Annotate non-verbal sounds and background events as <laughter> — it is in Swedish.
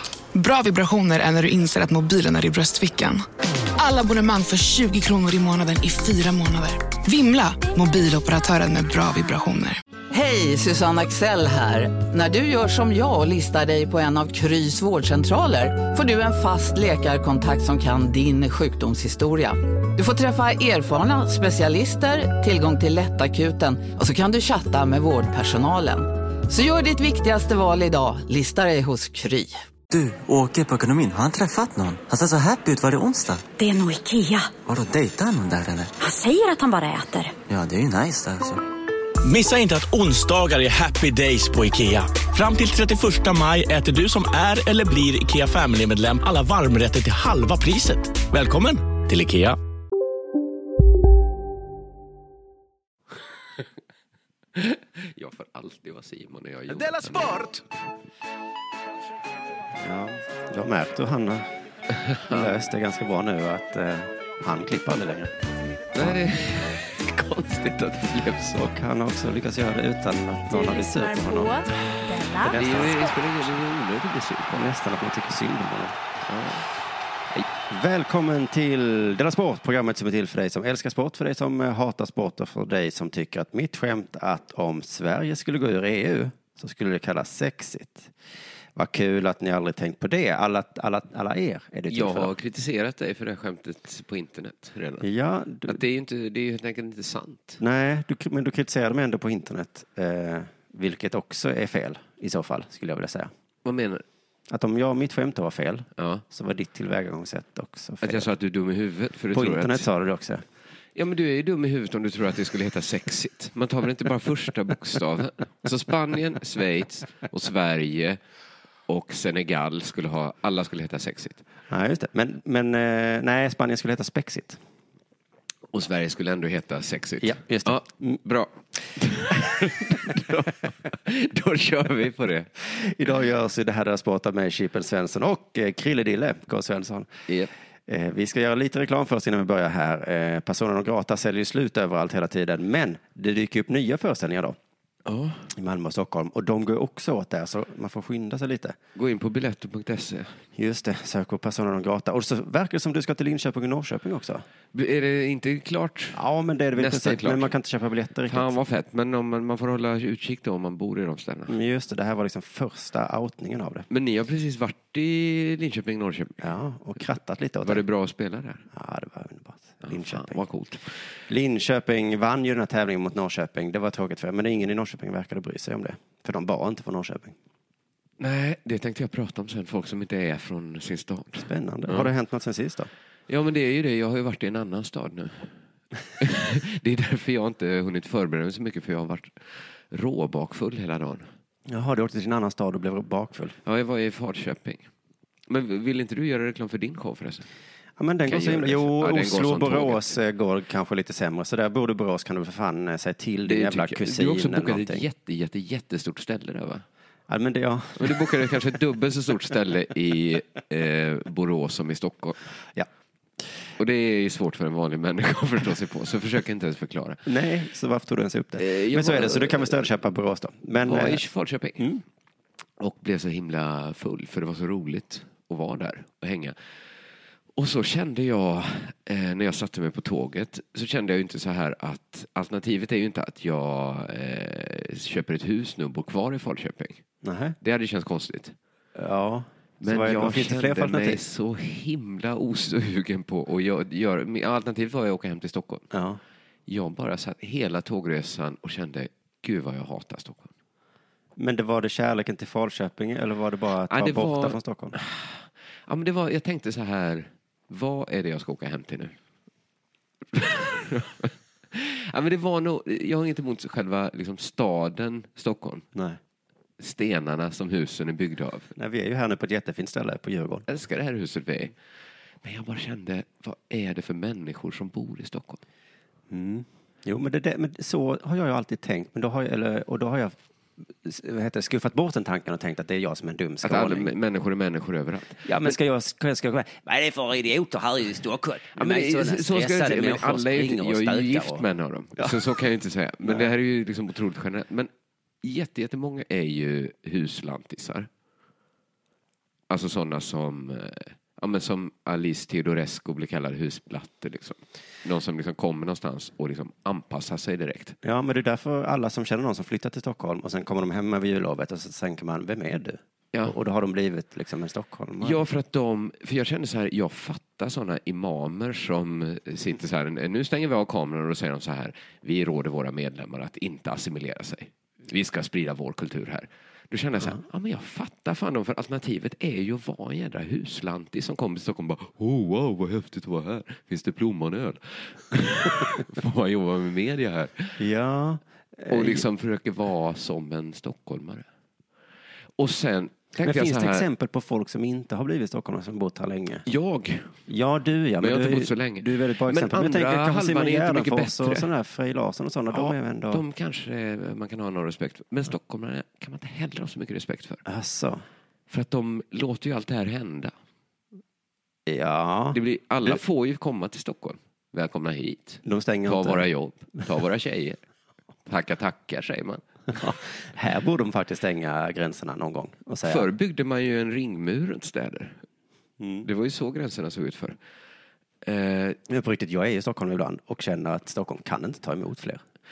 Bra vibrationer är när du inser att mobilen är i bröstfickan. Alla abonnemang för 20 kronor i månaden i fyra månader. Vimla! Mobiloperatören med bra vibrationer. Hej, Susanne Axel här. När du gör som jag och listar dig på en av Krys vårdcentraler får du en fast läkarkontakt som kan din sjukdomshistoria. Du får träffa erfarna specialister, tillgång till lättakuten och så kan du chatta med vårdpersonalen. Så gör ditt viktigaste val idag, listar dig hos Kry. Du, åker på ekonomin, har han träffat någon? Han ser så happy ut. Var det onsdag? Det är nog Ikea. Har du dejtat någon där eller? Han säger att han bara äter. Ja, det är ju nice alltså. Missa inte att onsdagar är happy days på IKEA. Fram till 31 maj äter du som är eller blir IKEA Family-medlem alla varmrätter till halva priset. Välkommen till IKEA. Jag får alltid vara Simon när jag jobbar. Della Sport! Ja, jag märkte han <laughs> har löst det ganska bra nu att eh, han klipper aldrig längre. Nej, det är <laughs> konstigt att det blev så. Och han har också lyckats göra det utan att någon har blivit sur på honom. Det Della är ju- det spelar ingen roll, det är onödigt att bli sur på Och mig. nästan att man tycker synd om honom. Hej. Välkommen till Della Sport, programmet som är till för dig som älskar sport, för dig som eh, hatar sport och för dig som tycker att mitt skämt att om Sverige skulle gå ur EU så skulle det kallas sexigt. Vad kul att ni aldrig tänkt på det. Alla, alla, alla er är det till Jag har för. kritiserat dig för det här skämtet på internet redan. Ja, du, Att det är ju inte, det är ju helt enkelt inte sant. Nej, du, men du kritiserar mig ändå på internet. Eh, vilket också är fel i så fall, skulle jag vilja säga. Vad menar du? Att om jag och mitt skämt var fel, Ja. så var ditt tillvägagångssätt också fel. Att jag sa att du är dum i huvudet. För du på tror internet att, sa du det också. Ja men du är ju dum i huvudet om du tror att det skulle heta sexigt. Man tar väl inte bara första bokstaven. Så Spanien, Schweiz och Sverige och Senegal skulle ha, alla skulle heta sexigt. Nej, just det. Men, men eh, nej, Spanien skulle heta Spexit. Och Sverige skulle ändå heta sexigt. Ja, just det. Ja, mm, <laughs> bra. då, då kör vi på det. Idag görs ju det här Della Sport av mig, Chippen Svensson och eh, Krille Dille, K. Svensson. Japp. Eh, Vi ska göra lite reklam för oss innan vi börjar här. Eh, Personen och Grata säljer ju slut överallt hela tiden, men det dyker upp nya föreställningar då. Ja. I Malmö och Stockholm, och de går också åt där, så man får skynda sig lite. Gå in på biletto.se. Just det, sök på Personen och Grata. Och så verkar det som du ska till Linköping och Norrköping också. Är det inte klart? Ja, men det är det väl Nästa är precis, klart. men man kan inte köpa biljetter riktigt. Fan vad fett, men om man, man får hålla utkik då om man bor i de ställena. Men Just det, det här var liksom första outningen av det. Men ni har precis varit i Linköping, Norrköping. Ja, och krattat lite åt Var det bra att spela där? Ja, det var underbart. Fan, Linköping. vad coolt. Linköping vann ju den här tävlingen mot Norrköping. Det var tråkigt för er, men ingen i Norrköping verkade bry sig om det. För de var inte från Norrköping. Nej, det tänkte jag prata om sen. Folk som inte är från sin stad. Spännande. Har det hänt något sen sist då? Ja, men det är ju det. Jag har ju varit i en annan stad nu. <laughs> det är därför jag inte hunnit förbereda mig så mycket, för jag har varit råbakfull hela dagen. Jaha, du åkte till en annan stad och blev bakfull. Ja, jag var i Falköping. Men vill inte du göra reklam för din show förresten? Ja, men den Kan går så himla... göra det. Ja, Jo, den går Oslo som och Borås eh, går kanske lite sämre. Så där bor du i Borås kan du för fan eh, säga till din jävla tycker jag. kusin Du har också eller bokat ett någonting. jätte, jätte, jättestort ställe där va? Ja, men det, ja. Men du bokade kanske ett dubbelt så stort ställe i eh, Borås som i Stockholm. ja. Och det är ju svårt för en vanlig människa att förstå sig på, så försök inte ens förklara. Nej, så varför tog du ens upp det? Eh, jag men så var- är det, så du kan väl stödköpa Borås då. Men, Jag var eh, i Falköping. Och blev så himla full, för det var så roligt att vara där och hänga. Och så kände jag, eh, när jag satte mig på tåget, så kände jag ju inte så här att alternativet är ju inte att jag eh, köper ett hus nu och bor kvar i Falköping. nähä. Det hade ju känts konstigt. Ja. Men så vad, jag vad finns det fler för kände mig alternativ? så himla osugen på att göra... göra min- alternativet var att åka hem till Stockholm. Ja. Jag bara satt hela tågresan och kände, gud vad jag hatar Stockholm. Men det var det kärleken till Falköping eller var det bara att Ja, det vara borta var- från Stockholm? Ja, men det var, jag tänkte så här, vad är det jag ska åka hem till nu? <laughs> ja, men det var nog, jag har inget emot själva liksom, staden Stockholm. Nej. Stenarna som husen är byggda av. Nej, vi är ju här nu på ett jättefint ställe på Djurgården. Jag älskar det här huset vi är i. Men jag bara kände, vad är det för människor som bor i Stockholm? Mm. Jo, men, det, där- men så har jag ju alltid tänkt. Men då har jag, eller, och då har jag s- vad heter det, skuffat bort den tanken och tänkt att det är jag som är en dum Att alla skåning. m- människor är människor överallt. Ja, men ska jag... Ska jag, ska jag Vad är det för idioter här i Stockholm? Ja, De är men, så, sådana så ska jag stressade inte, men människor alla är, ju springer inte- och jag är ju stökar gift och- med en av dem. Så, så kan jag ju inte säga. Men det här är ju liksom otroligt generellt. Men jätte, jättemånga är ju huslantisar. Alltså sådana som, eh, ja, men som Alice Teodorescu blir kallad husplatte. Liksom. De som liksom kommer någonstans och liksom anpassar sig direkt. Ja, men det är därför alla som känner någon som flyttar till Stockholm och sen kommer de hem över jullovet och så tänker man, vem är du? Ja. Och då har de blivit liksom en stockholmare. Ja, för att de, för jag känner så här, jag fattar sådana imamer som sitter så här, nu stänger vi av kameran och då säger de så här, vi råder våra medlemmar att inte assimilera sig. Vi ska sprida vår kultur här. Då känner jag så här, ja men jag fattar fan dem, för alternativet är ju att vara en jädra huslantis som kommer till Stockholm och bara, oh wow vad häftigt att vara här, finns det plommonöl? <laughs> Får man jobba med media här? Ja. Och liksom försöker vara som en stockholmare. Och sen Men tänkte jag finns så det här, exempel på folk som inte har blivit stockholmare som bott här länge? jag Ja, du ja. Men jag du har inte är ju- bott så länge. Du är väldigt bra Men exempel. Men, andra jag tänker kanske halvan Simon är inte mycket Gärdenfors och bättre. sådana här, Frej Larsson och sådana. de är väl ändå... de kanske man kan ha någon respekt för. Men stockholmare kan man inte heller ha så mycket respekt för. Alltså, För att de låter ju allt det här hända. ja. Det blir, alla Du- får ju komma till Stockholm. Välkomna hit. De stänger Ta inte. våra jobb. Ta våra tjejer. Tacka tackar säger man. Ja, här borde de faktiskt stänga gränserna någon gång och säga Förr byggde man ju en ringmur runt städer. Mm. Det var ju så gränserna såg ut förr. Eh, Men på riktigt, jag är i Stockholm ibland och känner att Stockholm kan inte ta emot fler.